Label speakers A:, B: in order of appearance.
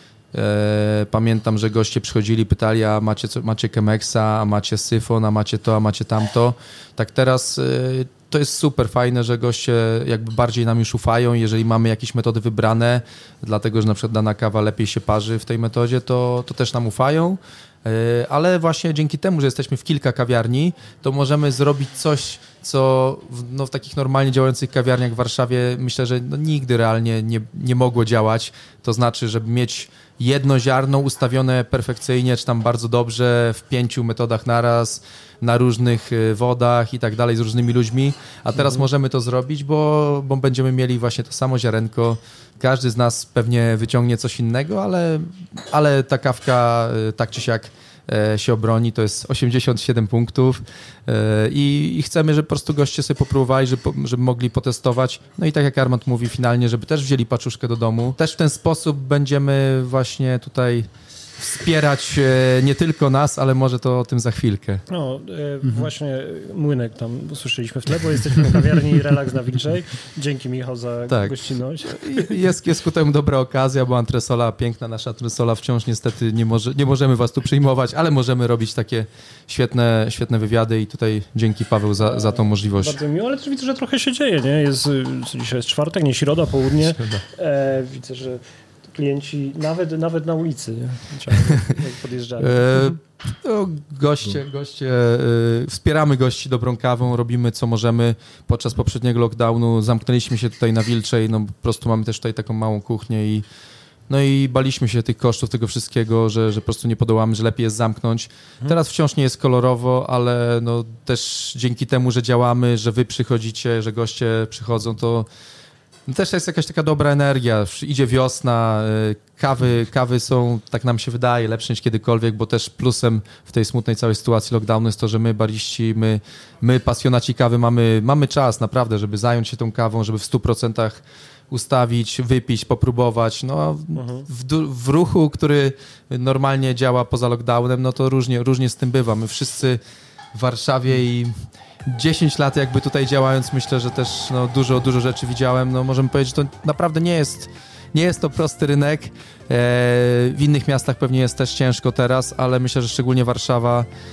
A: E, pamiętam, że goście przychodzili, pytali, a macie, macie Chemexa, a macie Syfon, a macie to, a macie tamto. Tak teraz e, to jest super fajne, że goście jakby bardziej nam już ufają. Jeżeli mamy jakieś metody wybrane, dlatego że na przykład dana kawa lepiej się parzy w tej metodzie, to, to też nam ufają. E, ale właśnie dzięki temu, że jesteśmy w kilka kawiarni, to możemy zrobić coś, co w, no, w takich normalnie działających kawiarniach w Warszawie myślę, że no, nigdy realnie nie, nie mogło działać. To znaczy, żeby mieć jedno ziarno ustawione perfekcyjnie, czy tam bardzo dobrze w pięciu metodach naraz, na różnych e, wodach i tak dalej, z różnymi ludźmi, a teraz mhm. możemy to zrobić, bo, bo będziemy mieli właśnie to samo ziarenko. Każdy z nas pewnie wyciągnie coś innego, ale, ale ta kawka e, tak czy siak E, się obroni, to jest 87 punktów i, i chcemy, żeby po prostu goście sobie popróbowali, żeby, żeby mogli potestować. No i tak jak Armand mówi finalnie, żeby też wzięli paczuszkę do domu. Też w ten sposób będziemy właśnie tutaj wspierać e, nie tylko nas, ale może to o tym za chwilkę.
B: No, e, mhm. właśnie Młynek tam usłyszeliśmy w tle, bo jesteśmy w kawiarni Relax na Wilczej. Dzięki Michał za tak. gościnność.
A: Jest, jest ku temu dobra okazja, bo antresola, piękna nasza antresola wciąż niestety nie, może, nie możemy was tu przyjmować, ale możemy robić takie świetne, świetne wywiady i tutaj dzięki Paweł za, za tą możliwość.
B: Bardzo miło, ale też widzę, że trochę się dzieje, nie? Jest, dzisiaj jest czwartek, nie środa, południe. E, widzę, że klienci nawet, nawet na ulicy podjeżdżają. E,
A: no, goście, goście, e, wspieramy gości dobrą kawą, robimy co możemy. Podczas poprzedniego lockdownu zamknęliśmy się tutaj na Wilczej, no po prostu mamy też tutaj taką małą kuchnię i no i baliśmy się tych kosztów, tego wszystkiego, że, że po prostu nie podołamy, że lepiej jest zamknąć. Mhm. Teraz wciąż nie jest kolorowo, ale no też dzięki temu, że działamy, że wy przychodzicie, że goście przychodzą, to też jest jakaś taka dobra energia. Idzie wiosna, y, kawy, kawy są, tak nam się wydaje, lepsze niż kiedykolwiek, bo też plusem w tej smutnej całej sytuacji lockdownu jest to, że my bariści, my, my pasjonaci kawy mamy, mamy czas naprawdę, żeby zająć się tą kawą, żeby w 100% ustawić, wypić, popróbować. No, mhm. w, w, ruchu, który normalnie działa poza lockdownem, no to różnie, różnie z tym bywa. My wszyscy w Warszawie i 10 lat jakby tutaj działając, myślę, że też no, dużo, dużo rzeczy widziałem. No, możemy powiedzieć, że to naprawdę nie jest, nie jest to prosty rynek. E, w innych miastach pewnie jest też ciężko teraz, ale myślę, że szczególnie Warszawa